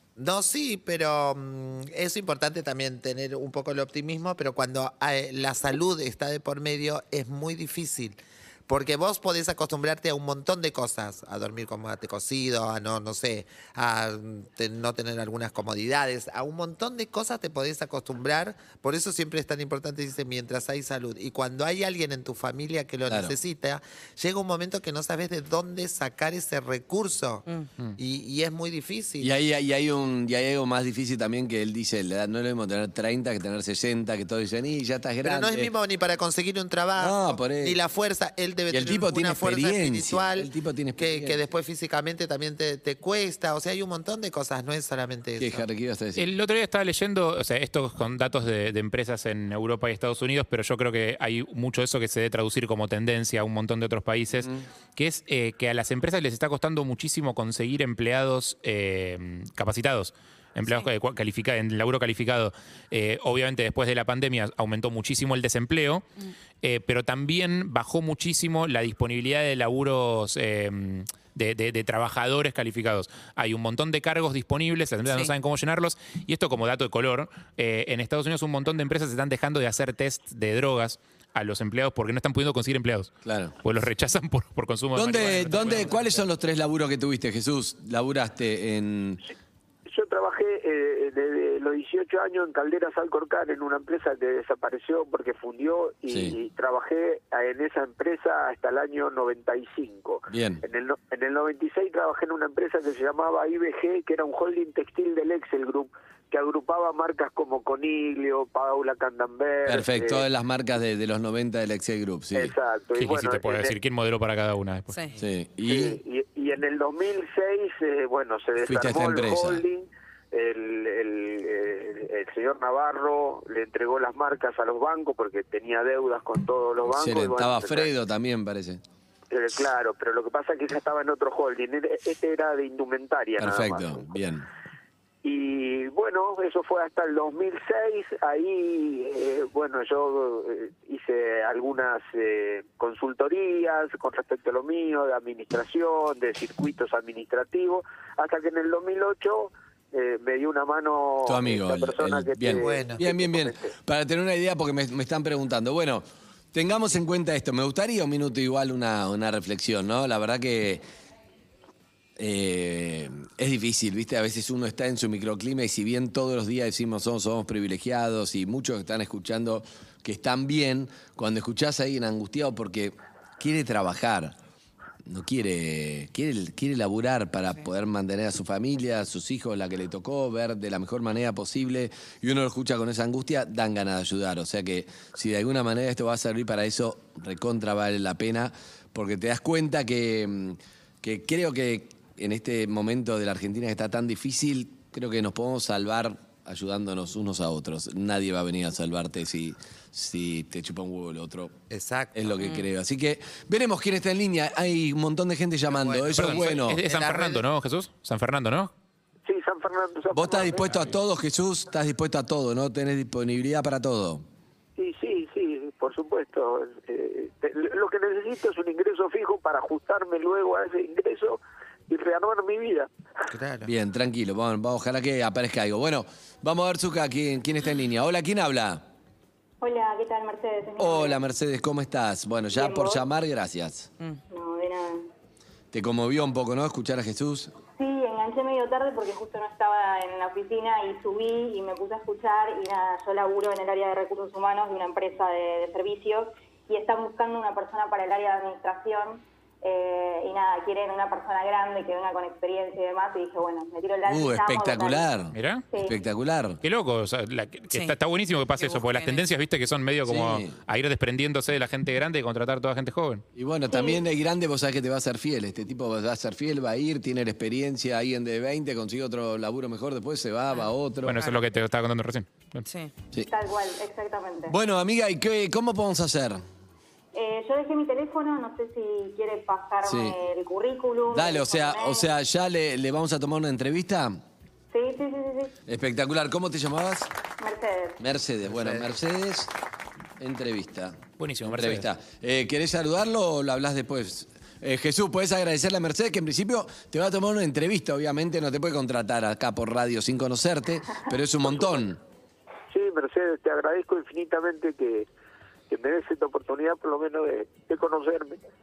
No, sí, pero mm, es importante también tener un poco el optimismo, pero cuando eh, la salud está de por medio es muy difícil. Porque vos podés acostumbrarte a un montón de cosas, a dormir con mate cocido, a no, no sé, a mm, te- no tener algunas comodidades, a un montón de cosas te podés acostumbrar. Por eso siempre es tan importante, dice, mientras hay salud. Y cuando hay alguien en tu familia que lo Claro. necesita, necesita, llega un momento que no sabes de dónde sacar ese recurso. Y, y es muy difícil. Mm. Y ahí, ahí hay un, y ahí hay algo más difícil también que él dice, la edad no es lo mismo tener 30 que tener 60, que todos dicen, y ya estás grande. Pero no es mismo ni para conseguir un trabajo, No, por eso. ni la fuerza. Él debe Y el tener tipo una tiene fuerza experiencia, espiritual el tipo tiene que, experiencia. que después físicamente también te, te cuesta. O sea, hay un montón de cosas, no es solamente ¿Qué, eso. Harry, qué ibas a decir? El otro día estaba leyendo, o sea, estos con datos de, de empresas en Europa y Estados Unidos, pero yo creo que hay mucho de eso que se debe traducir como tendencia a un montón de otros países, que es eh, que a las empresas les está costando muchísimo conseguir empleados eh, capacitados. Empleados que cua- califica- en laburo calificado. Eh, obviamente, después de la pandemia aumentó muchísimo el desempleo, eh, pero también bajó muchísimo la disponibilidad de laburos eh, de, de- de trabajadores calificados. Hay un montón de cargos disponibles, las empresas no Sí. saben cómo llenarlos. Y esto como dato de color, eh, en Estados Unidos un montón de empresas están dejando de hacer test de drogas a los empleados porque no están pudiendo conseguir empleados. Claro. Porque los rechazan por, por consumo de marihuana, ¿Dónde, no están dónde, pudiendo- ¿Cuáles son los tres laburos que tuviste, Jesús? Laburaste en... Yo trabajé eh, desde los 18 años en Calderas Alcorcán, en una empresa que desapareció porque fundió y, Sí. y trabajé en esa empresa hasta el año 95. Bien. En el, no- en el 96 trabajé en una empresa que se llamaba IBG, que era un holding textil del Excel Group, que agrupaba marcas como Coniglio, Paula Candamber. Perfecto, eh, todas las marcas de, de los 90 del Excel Group, sí. Exacto. y Sí, sí, sí, bueno, te puedo en el- decir quién modeló para cada una después. Sí. Sí, y Sí, Eh, Y, y en el 2006, eh, bueno, se Fuiste a esta desarmó el empresa. holding. El, el, eh, el señor Navarro le entregó las marcas a los bancos porque tenía deudas con todos los bancos. se y bueno, estaba se- Fredo también, parece. eh, claro, pero lo que pasa es que ya estaba en otro holding. Era- Este era de indumentaria. nada más. Perfecto, bien. Y bueno, eso fue hasta el 2006. Ahí, eh, bueno, yo eh, hice algunas eh, consultorías con respecto a lo mío, de administración, de circuitos administrativos, hasta que en el 2008 eh, me dio una mano Tu amigo, la el- persona el- que te- bien. Bueno. bien, bien, bien. comenté. Para tener una idea, porque me, me están preguntando. Bueno, tengamos en cuenta esto. Me gustaría un minuto igual una, una reflexión, ¿no? La verdad que eh, es difícil, ¿viste? A veces uno está en su microclima y si bien todos los días decimos somos, somos privilegiados y muchos que están escuchando que están bien, cuando escuchás a alguien angustiado porque quiere trabajar, no quiere, quiere, quiere laburar para poder mantener a su familia, a sus hijos, la que le tocó, ver de la mejor manera posible, y uno lo escucha con esa angustia, dan ganas de ayudar. O sea que si de alguna manera esto va a servir para eso, recontra vale la pena, porque te das cuenta que, mm, que creo que en este momento de la Argentina que está tan difícil, creo que nos podemos salvar ayudándonos unos a otros. Nadie va a venir a salvarte si, si te chupa un huevo el otro. Exacto. Es lo que creo. Así que veremos quién está en línea. Hay un montón de gente llamando. Bueno, Eso Perdón, es bueno. Es, es En San la Fernando, red- ¿no, Jesús? San Fernando, ¿no? Sí, San Fernando. San Vos estás Fernando. dispuesto a todo, Jesús. Estás dispuesto a todo, ¿no? Tenés disponibilidad para todo. Sí, sí, sí, por supuesto. Eh, te- lo que necesito es un ingreso fijo para ajustarme luego a ese ingreso y rearmar mi vida. Claro. Bien, tranquilo. Vamos, vamos, ojalá que aparezca algo. Bueno, vamos a ver, Zuka, quién, quién está en línea. Hola, ¿quién habla? Hola, ¿qué tal, Mercedes? Es mi Hola, nombre. Mercedes, ¿cómo estás? Bueno, ya Bien, por ¿vos? llamar, gracias. No, de nada. Te conmovió un poco, ¿no? Escuchar a Jesús. Sí, enganché medio tarde porque justo no estaba en la oficina y subí y me puse a escuchar y nada, yo laburo en el área de recursos humanos de una empresa de, de servicios y están buscando una persona para el área de administración eh, y nada, quieren una persona grande que venga con experiencia y demás y dije, bueno, me tiro el lado. Uh, espectacular. Mirá. Sí. Espectacular. Qué loco, o sea, la- que- que Sí. está, está buenísimo que pase Que eso, porque las busquen tendencias, viste, que son medio como Sí. a ir desprendiéndose de la gente grande y contratar toda gente joven. Y bueno, también el grande, vos sabés que te va a ser fiel. Este tipo va a ser fiel, va a ir, tiene la experiencia, alguien de 20, consigue otro laburo mejor, después se va, va a otro. bueno, eso es lo que te estaba contando recién. Bien. Sí. Sí. Tal cual, exactamente. Bueno, amiga, ¿y qué, cómo podemos hacer? Eh, yo dejé mi teléfono, no sé si quiere pasarme Sí. el currículum. Dale, o el sea, correo. o sea, ya le, le vamos a tomar una entrevista. Sí, sí, sí, sí, sí. Espectacular. ¿Cómo te llamabas? Mercedes. Mercedes. Bueno, Mercedes, entrevista. Buenísimo, Mercedes. entrevista. Eh, ¿Querés saludarlo o lo hablas después? Eh, Jesús, podés agradecerle a Mercedes que en principio te va a tomar una entrevista, obviamente no te puede contratar acá por radio sin conocerte, pero es un montón. Sí, Mercedes, te agradezco infinitamente que, que me des esta oportunidad por lo menos de, de conocerme.